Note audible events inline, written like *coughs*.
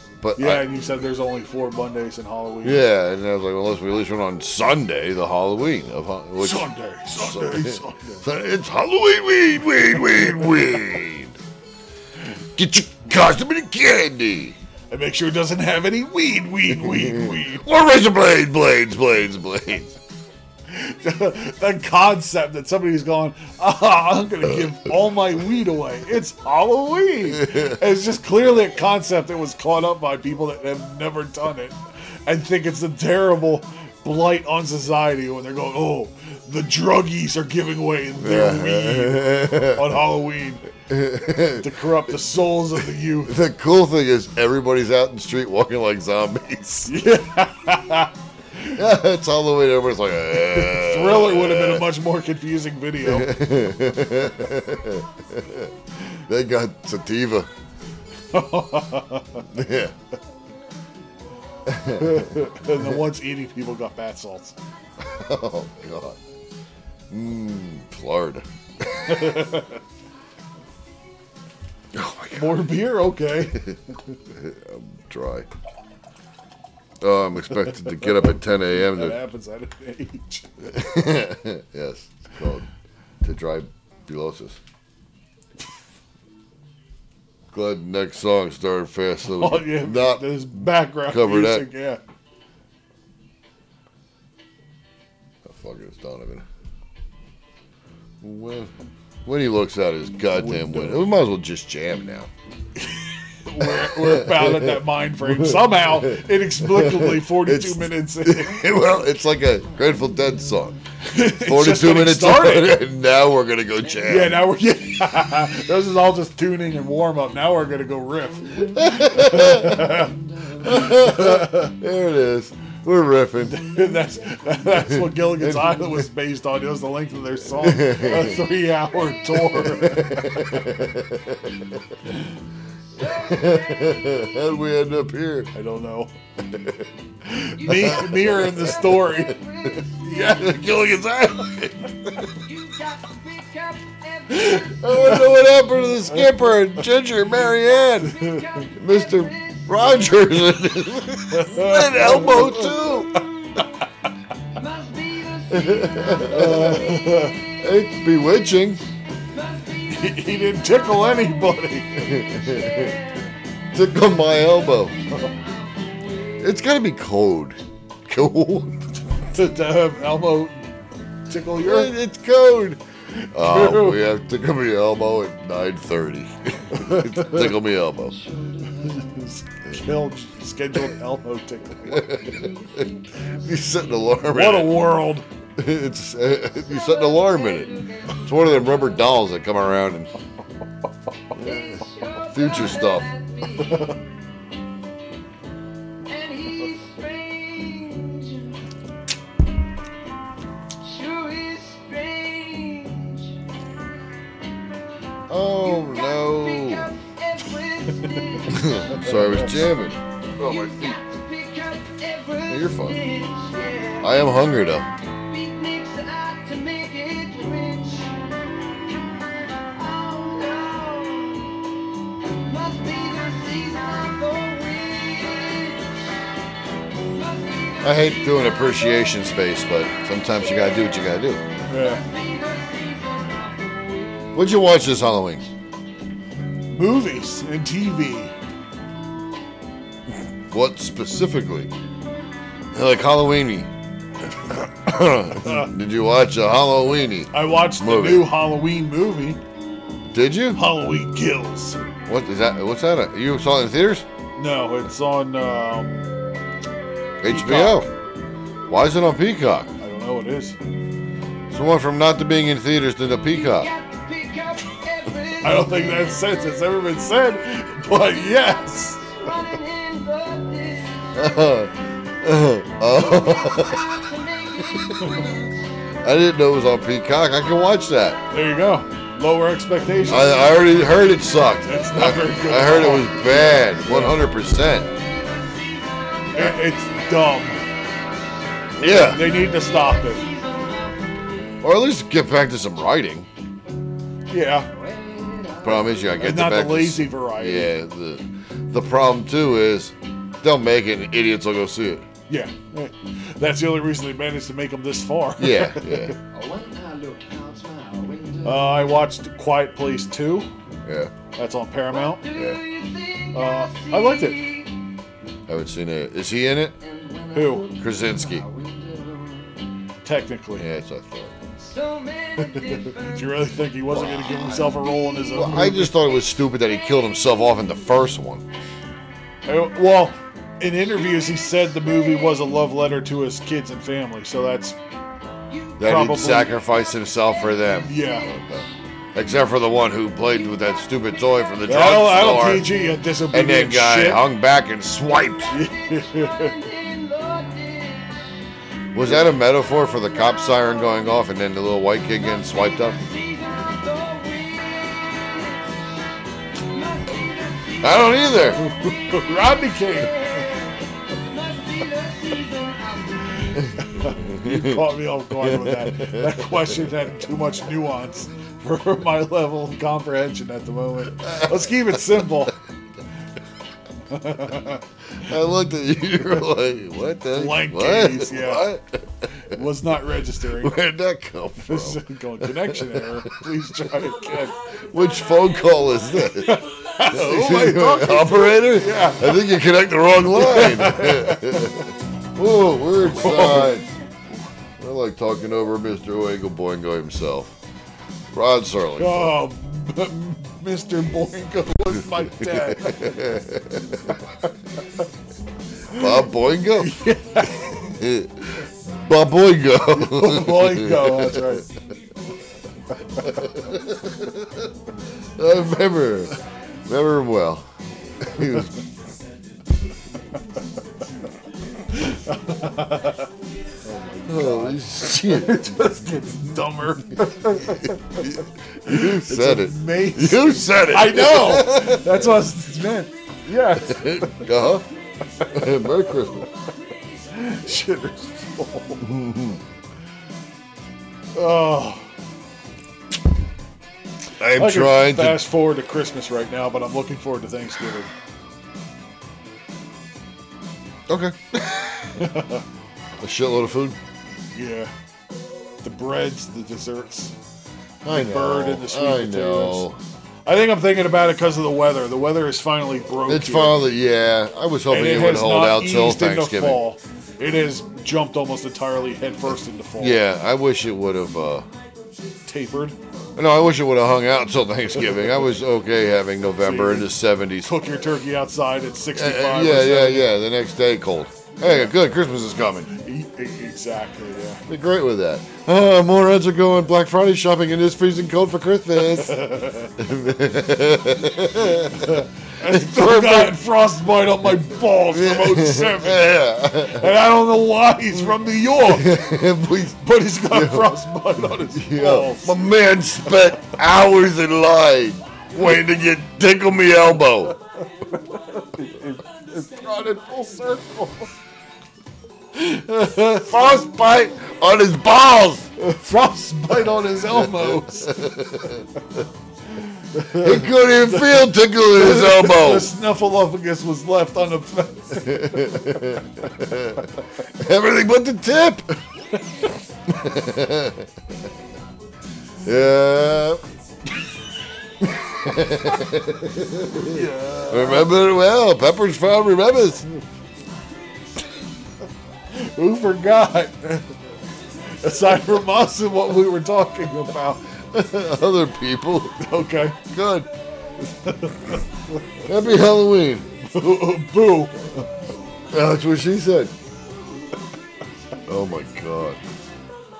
But Yeah, I- and you said there's only four Mondays in Halloween. yeah, and I was like, unless we release one on Sunday, the Halloween of Ha- which, *laughs* Sunday, Sunday, Sunday. So it's Halloween weed, weed, weed, weed. Get your costume and candy. And make sure it doesn't have any weed, weed, *laughs* weed, weed. Or razor blades, blades, blades, blades. the concept that somebody's going, ah, I'm going to give all my weed away. It's Halloween. it's just clearly a concept that was caught up by people that have never done it and think it's a terrible blight on society when they're going, oh, the druggies are giving away their weed on Halloween. to corrupt the souls of the youth. The cool thing is everybody's out in the street walking *laughs* like zombies. Yeah. *laughs* it's Halloween. Everybody's like, eh. Thriller would have been a much more confusing video. they *laughs* got sativa. yeah. and the ones eating people got bath salts. Oh God. Mmm, Florida. oh my God, More beer, okay. dry. Oh, I'm expected to get up at 10 a.m. That to happens at an age. yes, it's called to dry bulosis. Glad the next song started fast, so we Oh *laughs* could yeah, not this background cover that. music. Yeah. The Oh, fuck is Donovan? When, when he looks out his goddamn window. we might as well just jam now. We're, we're about at that mind *laughs* frame somehow, inexplicably. Forty-two It's- minutes. In. *laughs* well, it's like a Grateful *laughs* Dead song. just Forty-two getting minutes started. *laughs* and now we're gonna go jam. Yeah, now we're *laughs* yeah. this is all just tuning and warm up. Now we're gonna go riff. *laughs* there it is. We're riffing. *laughs* that's that's what Gilligan's Island was based on. It was the length of their song, *laughs* a three-hour tour. How'd we end up here? I don't *laughs* know. Me, mirror in the story. *laughs* Yeah, Gilligan's Island. You got to pick up and I wonder what happened to the skipper and Ginger, Marianne, pick up Mister Rogers, and Elmo too. *laughs* must be the season, It's bewitching. must be He, he didn't tickle anybody. Tickle my elbow. It's gotta be cold. Cold. To, to have Elmo tickle your. It's cold. Oh, we have tickle me elbow at 9:30. tickle me elbow. Scheduled, scheduled Elmo tickling. You set an alarm. What a in it. world! It's uh, you set an alarm in it. It's one of them rubber dolls that come around and future stuff. and he's strange. Sure is strange. Oh no! Sorry, I was jamming. Oh my feet. You're you're fine. I am hungry though. Beatniks out to make it rich. Oh no, must be the season for rich. Must be I hate doing appreciation space, but sometimes you gotta do what you gotta do. Yeah. What'd you watch this Halloween? Movies and TV. What specifically? *coughs* Like Halloweeny. Did you watch a Halloweeny? I watched Movie. the new Halloween movie, Did you? Halloween Kills. What is that? What's that? You saw it in theaters? No, it's on. Um, HBO. Why is it on Peacock? I don't know what it is. It's the one from not to being in theaters to the Peacock. *laughs* got to pick up I don't *laughs* think that sentence has ever been said, but yes. everyone in the district to make it rich. I didn't know it was on Peacock. I can watch that. There you go. Lower expectations. I, I already heard it sucked. That's not very good. I at heard it all. was bad, 100%. It- it's dumb. Yeah. They need to stop it. Or at least get back to some writing. Yeah. Problem is, you gotta get And not the back to s- lazy variety. Yeah. The, the problem, too, is they'll make it and idiots will go see it. Yeah. That's the only reason they managed to make them this far. Yeah. Yeah. *laughs* Uh, I watched Quiet Place 2. yeah. That's on Paramount. Yeah. Uh, I liked it. Haven't seen it. Is he in it? Who? Krasinski. Technically. Yeah, that's what I thought. So many *laughs* different Did you really think he wasn't going to give himself a role in his own? Well, I just thought it was stupid that he killed himself off in the first one. Uh, Well, in interviews, he said the movie was a love letter to his kids and family. So that's That Probably. he sacrificed himself for them. yeah. That Except for the one who played with that stupid toy from the That'll, drugstore. that'll teach you a And that disobedient guy shit. hung back and swiped. London, London. Was that a metaphor for the cop siren going off and then the little white kid getting swiped up? Season of the wind. Must be the season, I don't either. *laughs* Rodney King must be the season of the caught me off guard with that. That question had too much nuance *laughs* for my level of comprehension at the moment. Let's keep it simple. I looked at you, *laughs* you were like, what the? Blank what? gaze, yeah. Was not registering. Where'd that come from? This is going connection error. Please try again. Which phone call is *laughs* this? Who am *laughs* I talking to? Operator? Yeah. I think you connect the *laughs* wrong line. *laughs* Whoa, weird signs. I like talking over Mr. Oingo Boingo himself. Rod Serling. Oh, *laughs* Mr. Boingo was *laughs* my dad. Bob *laughs* Boingo? *laughs* Bob Boingo. Boingo, Oh, that's right. I Uh, remember. Remember him well. *laughs* He was Holy shit. This gets dumber. You said it. Amazing. You said it. *laughs* I know. That's what it's meant. Yes. Uh huh. Merry Christmas. Shitter's full. oh, I am I could trying to. fast forward to Christmas right now, but I'm looking forward to Thanksgiving. Okay. *laughs* A shitload of food. Yeah, the breads, the desserts. I know. bird and the sweet I know. I think I'm thinking about it because of the weather. The weather is finally broke. It's here, finally yeah. I was hoping and it, it would has hold not out till eased into Thanksgiving. fall. It has jumped almost entirely headfirst into fall. Yeah, I wish it would have. uh tapered. No, I wish it would have hung out till *laughs* Thanksgiving. I was okay having November in the seventies. Uh, Cook your turkey outside at 65. yeah, or yeah, 70. yeah. The next day, cold. Hey, good. Christmas is coming. E- e- Exactly. Yeah. Be great with that. Oh, morons are going Black Friday shopping in this freezing cold *laughs* for Christmas. Some guy had frostbite on my balls from *laughs* 07. yeah. And I don't know why he's from New York, *laughs* Please but he's got frostbite on his Yeah. balls. My man spent hours in line waiting to get tickle me elbow. Brought it full circle. Frostbite on his balls. Frostbite on *laughs* his elbows. He couldn't even feel tickle in *laughs* his elbow. the snuffleupagus was left unaffected. Everything but the tip. yeah. Yeah. Remember it well. Pepper's Farm remembers. Who forgot? Aside from us and what we were talking about. Other people. Okay. Good. Happy Halloween. *laughs* Boo. That's what she said. Oh my god.